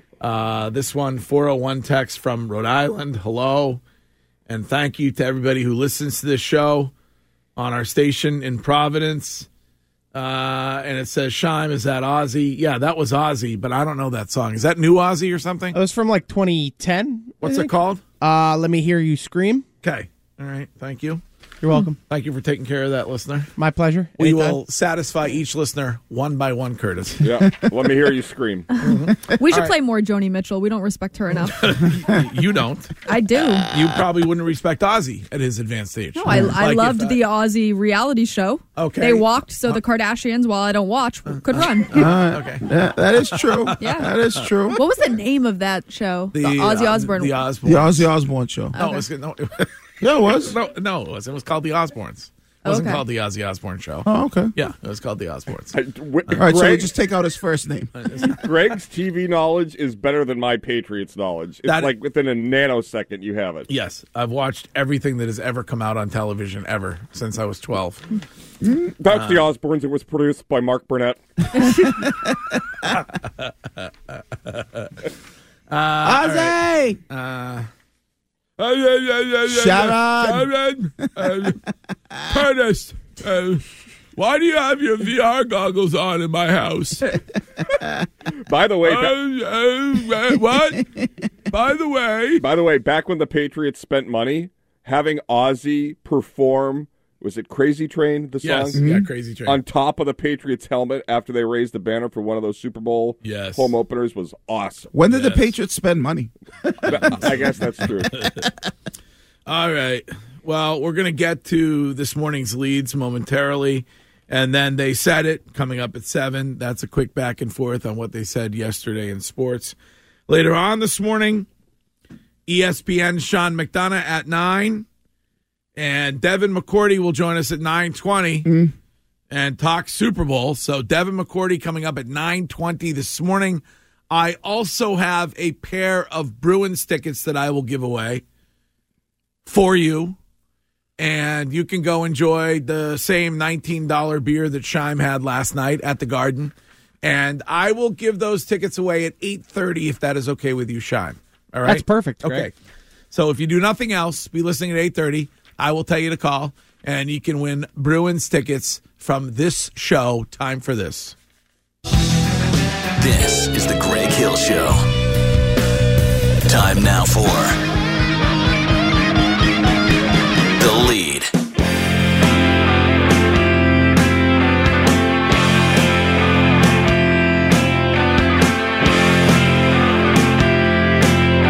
Uh, this one four hundred one text from Rhode Island. Hello, and thank you to everybody who listens to this show on our station in Providence. Uh, and it says, "Shime, is that Ozzy? Yeah, that was Ozzy, but I don't know that song. Is that new Ozzy or something? It was from like 2010. What's it called? Uh, let me hear you scream. Okay, all right. Thank you, You're welcome. thank you for taking care of that, listener." My pleasure. We Anytime. will satisfy each listener one by one, Curtis. Yeah, let me hear you scream. We should play more Joni Mitchell. We don't respect her enough. you don't. I do. You probably wouldn't respect Ozzy at his advanced age. No, I, I Like loved if, uh, the Aussie reality show. Okay. They walked so the Kardashians, while I don't watch, could run. okay. That- that is true. Yeah. That is true. what was the name of that show? The, Aussie uh, Osbourne. The Osbournes. The Ozzy Osbourne show. No, it was, no, Yeah, it was. no, no, it wasn't. It was called The Osbournes. It wasn't Okay. called The Ozzy Osbourne Show. Oh, okay. Yeah, it was called The Osbournes. I- w- All right, so we Greg- just take out his first name. Uh, Greg's TV knowledge is better than my Patriots knowledge. It's That- like within a nanosecond you have it. Yes, I've watched everything that has ever come out on television ever since I was 12. That's uh, the Osbournes. It was produced by Mark Burnett. Ozzy! Uh, Shut up. Curtis, uh, why do you have your VR goggles on in my house? By the way, Oh, ba- Oh, what? By the way, by the way, back when the Patriots spent money, having Ozzy perform was it Crazy Train the song yes, Mm-hmm. yeah, crazy train. on top of the Patriots helmet after they raised the banner for one of those Super Bowl Yes. home openers was awesome. When did the Patriots spend money? But I guess that's true. All right. Well, we're going to get to this morning's leads momentarily. And then they said it coming up at seven. That's a quick back and forth on what they said yesterday in sports. Later on this morning, E ESPN Sean McDonough at nine, and Devin McCourty will join us at nine twenty and talk Super Bowl. So Devin McCourty coming up at nine twenty this morning. I also have a pair of Bruins tickets that I will give away for you. And you can go enjoy the same $19 beer that Shime had last night at the Garden. And I will give those tickets away at 8.30 if that is okay with you, Shime. All right? That's perfect, Okay. Greg. So if you do nothing else, be listening at 8.30. I will tell you to call, and you can win Bruins tickets from this show, Time for This. This is the Greg Hill Show. Time now for the lead.